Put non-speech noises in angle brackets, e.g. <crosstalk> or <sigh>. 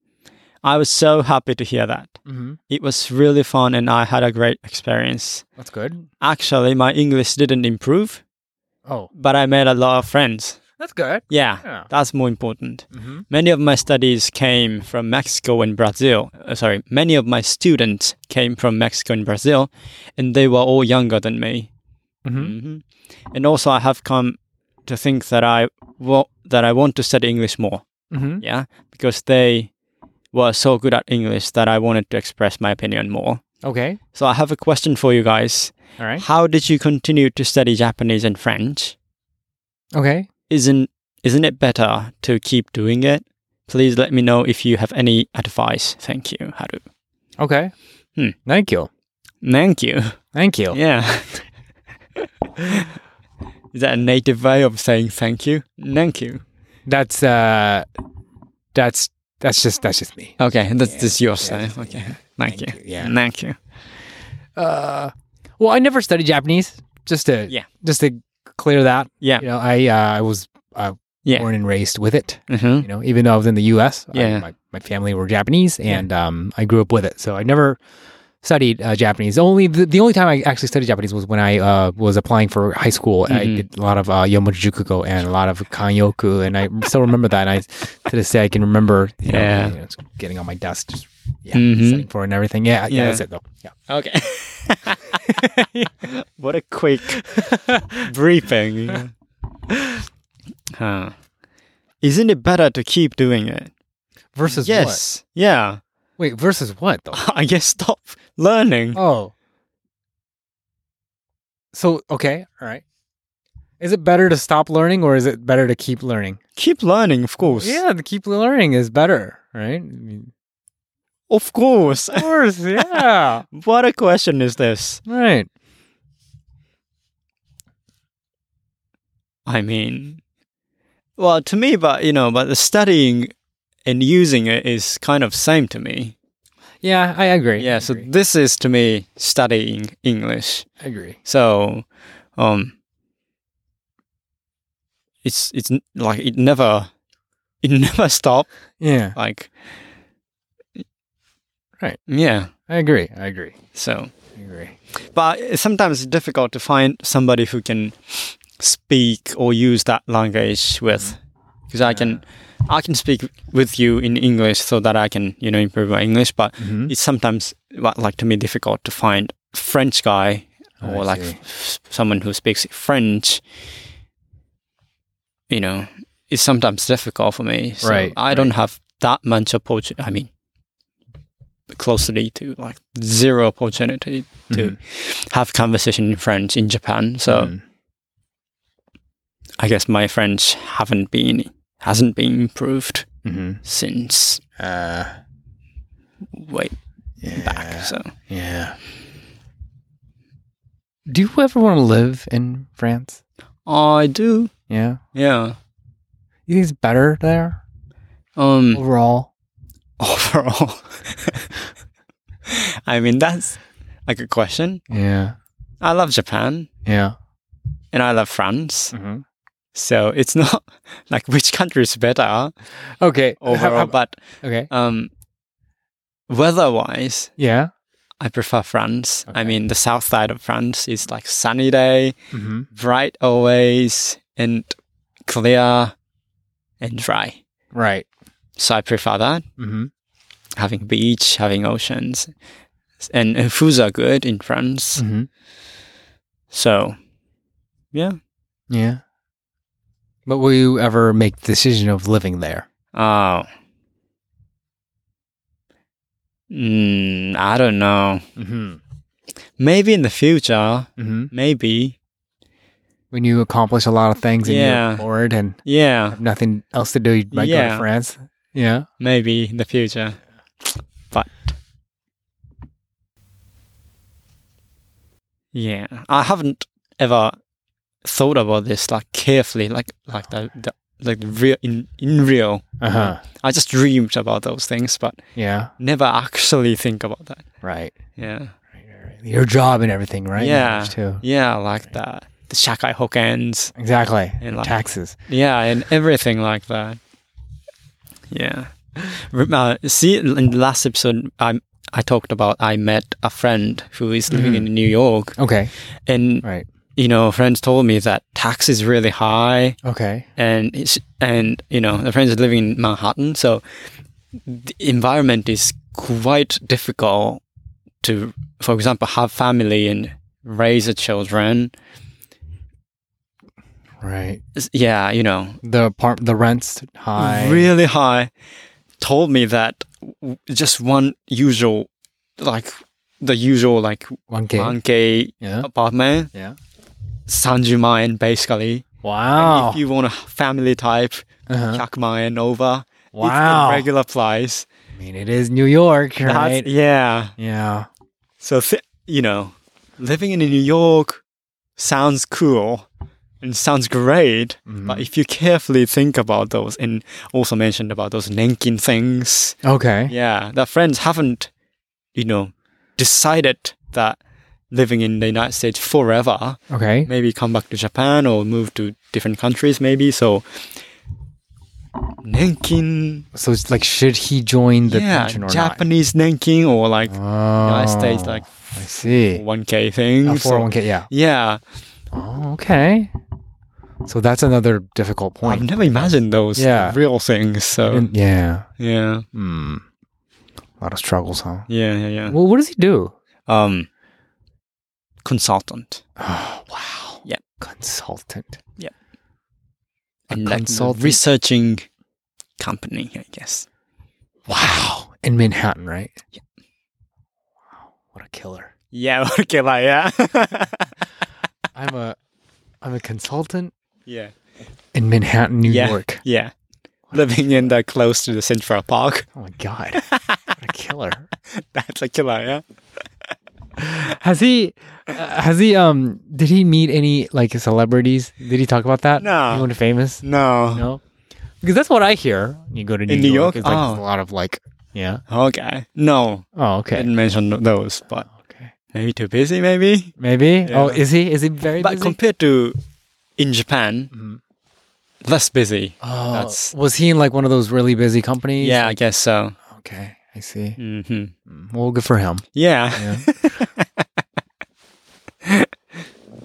I was so happy to hear that. Mm-hmm. It was really fun and I had a great experience. That's good. Actually, my English didn't improve, Oh, but I made a lot of friends. that's good. Yeah, Yeah. that's more important. Mm-hmm. Many of my studies came from Mexico and Brazil. Uh, sorry, many of my students came from Mexico and Brazil, and they were all younger than me. Mm-hmm. hmm And also, I have come to think that I wa- that I want to study English more. Mm-hmm. yeah because they were so good at english that i wanted to express my opinion more Okay. so i have a question for you guys All right. how did you continue to study japanese and french Okay. isn't isn't it better to keep doing it please let me know if you have any advice thank you haru Okay. Hmm. Thank you. thank you Thank you. <laughs> yeah is that a native way of saying thank you thank you That's uh, that's that's just that's just me. okay that's Yeah. just your Yeah. say okay thank, you, you. Yeah. thank you Uh, well, I never studied Japanese. Just to Yeah. just to clear that. Yeah. You know, I uh, I was uh, Yeah. born and raised with it. hmm You know, even though I was in the U.S., I- Yeah. my, my family were Japanese, and um, I grew up with it. So I never studied uh, Japanese. Only the, the only time I actually studied Japanese was when I uh, was applying for high school. I Mhm. did a lot of uh, Yomojukugo and a lot of Kanyoku, and I still remember that. And I to this day I can remember, you know, Yeah. you know, it's getting on my desk, just, yeah, Mhm. studying for it and everything. Yeah, yeah, Yeah. that's it though. Yeah. <laughs> Okay. what a quick briefing. Huh. Isn't it better to keep doing it? <laughs> Versus yes. Yeah. <laughs> what? Wait, versus what though? I guess stop learning. Oh. So okay, all right. Is it better to stop learning or is it better to keep learning? Keep learning, of course. Yeah, the keep learning is better, right? I mean, Of course. <laughs> of course, yeah. What a question is this? Right. I mean, well, to me, but you know, but the studying and using it is kind of same to me. Yeah, I agree. Yeah. I So agree. this is to me studying English. I agree. So, um, it's it's n- like it never <laughs> it never stop. Yeah, Like, Right. Yeah. I agree. I agree. So, I agree. but it's sometimes it's difficult to find somebody who can speak or use that language with, because I can. I can speak with you in English so that I can, you know, improve my English. But Mhm. Mm-hmm. it's sometimes, wa- like to me, difficult to find French guy Oh, I or like see. f- someone who speaks French. You know, it's sometimes difficult for me. So Right, I don't have that much opportunity. I mean, closely to like zero opportunity to Mhm. have conversation in French in Japan. So Mhm. I guess my French haven't been hasn't been improved Mhm. since Uh, way back. So yeah. Do you ever want to live in France? I do. Yeah. Yeah. You think it's better there Mm. Um. overall? overall? <laughs> I mean, that's a good question. Yeah. I love Japan Yeah. and I <laughs> love France. hmm So it's <laughs> not like which country is better Okay. <laughs> How- overall, how- but okay. um, weather wise, Yeah. I prefer France. I Okay. mean, the south side of France is like sunny day, hmm bright always, and clear and dry. Right. So I prefer that. hmm Having beach, having oceans, and, and foods are good in France. hmm So, yeah, Yeah. But will you ever make the decision of living there? Oh. Mm, I don't know. Mm-hmm. Maybe in the future. Mm-hmm. Maybe. When you accomplish a lot of things and Yeah. you're bored and Yeah, have nothing else to do, you might go Yeah. to France. Yeah. maybe in the future. But. Yeah, I haven't ever thought about this like carefully, like like the, the like the real in in real. Uh huh. I just dreamed about those things, but Yeah. never actually think about that. Right. Yeah. Right, right, right. Your job and everything, right? Yeah. Matters Too. Yeah, like that. The shakai hokens. Exactly. And like- Taxes. Yeah, and everything like that. Yeah. Rem- Uh, see, in the last episode, I I talked about I met a friend who is living in New York, Okay. and Right. you know, friends told me that tax is really high, Okay. and it's, and you know, the friends are living in Manhattan, so the environment is quite difficult to, for example, have family and raise the children. Right. S- Yeah, you know, The part, the rents high. really high told me that w- just one usual like the usual like One K. 1k Yeah. apartment Yeah. 30 million basically Wow. if you want a family type uh-huh. 100 million over Wow. it's the regular price I mean, it is New York, That's- right? yeah Yeah. so th- you know living in new york sounds cool and sounds great Mhm. but if you carefully think about those and also mentioned about those nanking things Okay. Yeah, the friends haven't, you know, decided that living in the United States forever, Okay. maybe come back to Japan or move to different countries, maybe. So, Nankin, So it's like, should he join the yeah, pension or Japanese Nankin or like not? United Oh, States, like oh I see. 1K A thing. So, 401k, yeah. yeah, Oh, okay. So that's another difficult I've point. never imagined those Yeah. real things. So, And- yeah. yeah, Hmm. A lot of struggles, huh? yeah, yeah, yeah. Well, what does he do? <sighs> Um, consultant. Oh, wow. Yeah. Consultant. Yeah. A and like the consultant. researching company, I guess. wow. In Manhattan, right? Yeah. Wow. What a killer. <laughs> Yeah, okay, like yeah. I'm a I'm a consultant Yeah. in Manhattan, New Yeah. York. Yeah. Living in the close to the Central Park. <laughs> Oh my god, what a killer! That's a killer, yeah? <laughs> Has he? Uh, has he? Um, did he meet any like celebrities? Did he talk about that? No. anyone famous? No. No, because that's what I hear. You go to New, In New York? it's like Oh. there's a lot of like, yeah. Okay. No. Oh, I okay, Didn't mention those, but okay. maybe too busy, maybe? Maybe. Yeah. Oh, is he? Is he very But busy? compared to in Japan, Mhm. less busy. oh, that's- was he in like one of those really busy companies? Yeah, I guess so. Okay, I see. hmm Mm, Well, good for him. Yeah. Yeah.